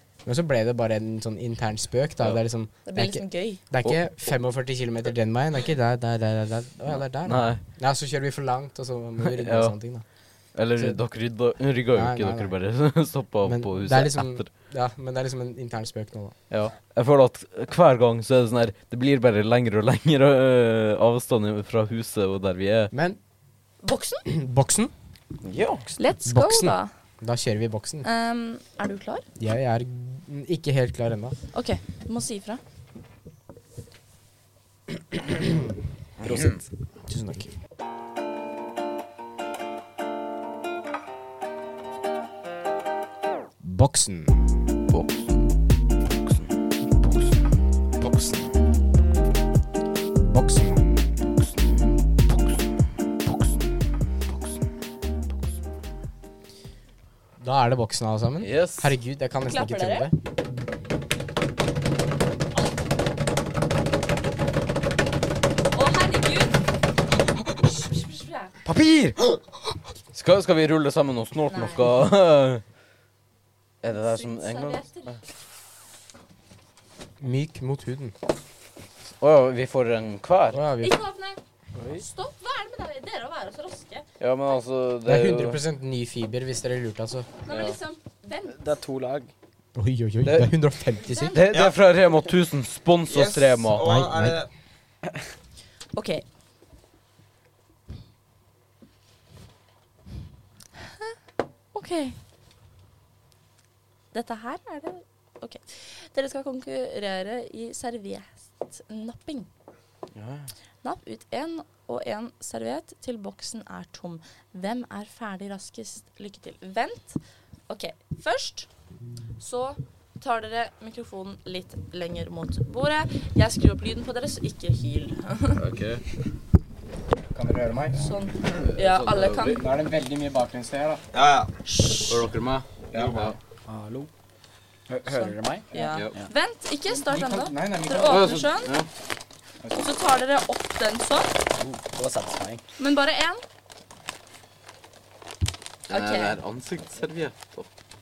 Men så ble det bare en sånn intern spøk. da. Ja. Det er liksom, Det det blir er ikke, liksom gøy. det er ikke 45 km den veien. Det er ikke der, der, der, der. der. Å ja, det er der. da. Nei. Ja, så kjører vi for langt, og så må vi rydde Ja. og sånne ting, da. Eller Så- dere rydda, rygga jo Nei, ikke, nei, dere bare stoppa Men på det er huset liksom, etter. ja, men det er liksom en intern spøk nå, da. Ja. Jeg føler at hver gang så er det sånn her Det blir bare lengre og lengre øh, avstand fra huset og der vi er. Men Boksen? boksen, Ja. Let's go, Boksen. da. da kjører vi boksen. Um, er du klar? Jeg er g- ikke helt klar ennå. OK, du må si ifra. Prosit. Tusen takk. Boksen. Boksen. Da er det boksen, alle sammen. Yes. Herregud, jeg kan nesten ikke Klapper dere? tro det. Å, herregud! Hysj, hysj, hysj. Papir! Skal, skal vi rulle sammen og snorte Nei. noe? er det der som engang Å Myk mot huden. ja, vi får en hver? Å, ja, vi, Ikke åpne! Stopp! Hva er det med dere? Dere å være så raske. Ja, men altså det er jo- 100 ny fiber, hvis dere lurte, altså. Nei, men liksom, vent. Det er to lag. Oi, oi, oi. Det Det er er 150 syk. sykt. det, det er fra Rema 1000. Spons oss, Yes, Rema. og Nei, er det- OK. OK. Dette her er det OK. Dere skal konkurrere i serviettnapping. Ja. Napp ut én og én serviett til boksen er tom. Hvem er ferdig raskest? Lykke til. Vent. OK. Først så tar dere mikrofonen litt lenger mot bordet. Jeg skrur opp lyden på dere, så ikke hyl. Kan dere høre meg? Sånn. Ja, alle kan. Da er det veldig mye baklengs her, da. Ja, ja. Hører dere meg? Ja. Hallo. Hø hører dere meg? Ja. Ja. Vent, ikke start ennå. Nei, nei, Dere åpner sånn, og så tar dere opp den sånn. Oh, det var satisfying. Men bare én. Ok. ansiktsservietter.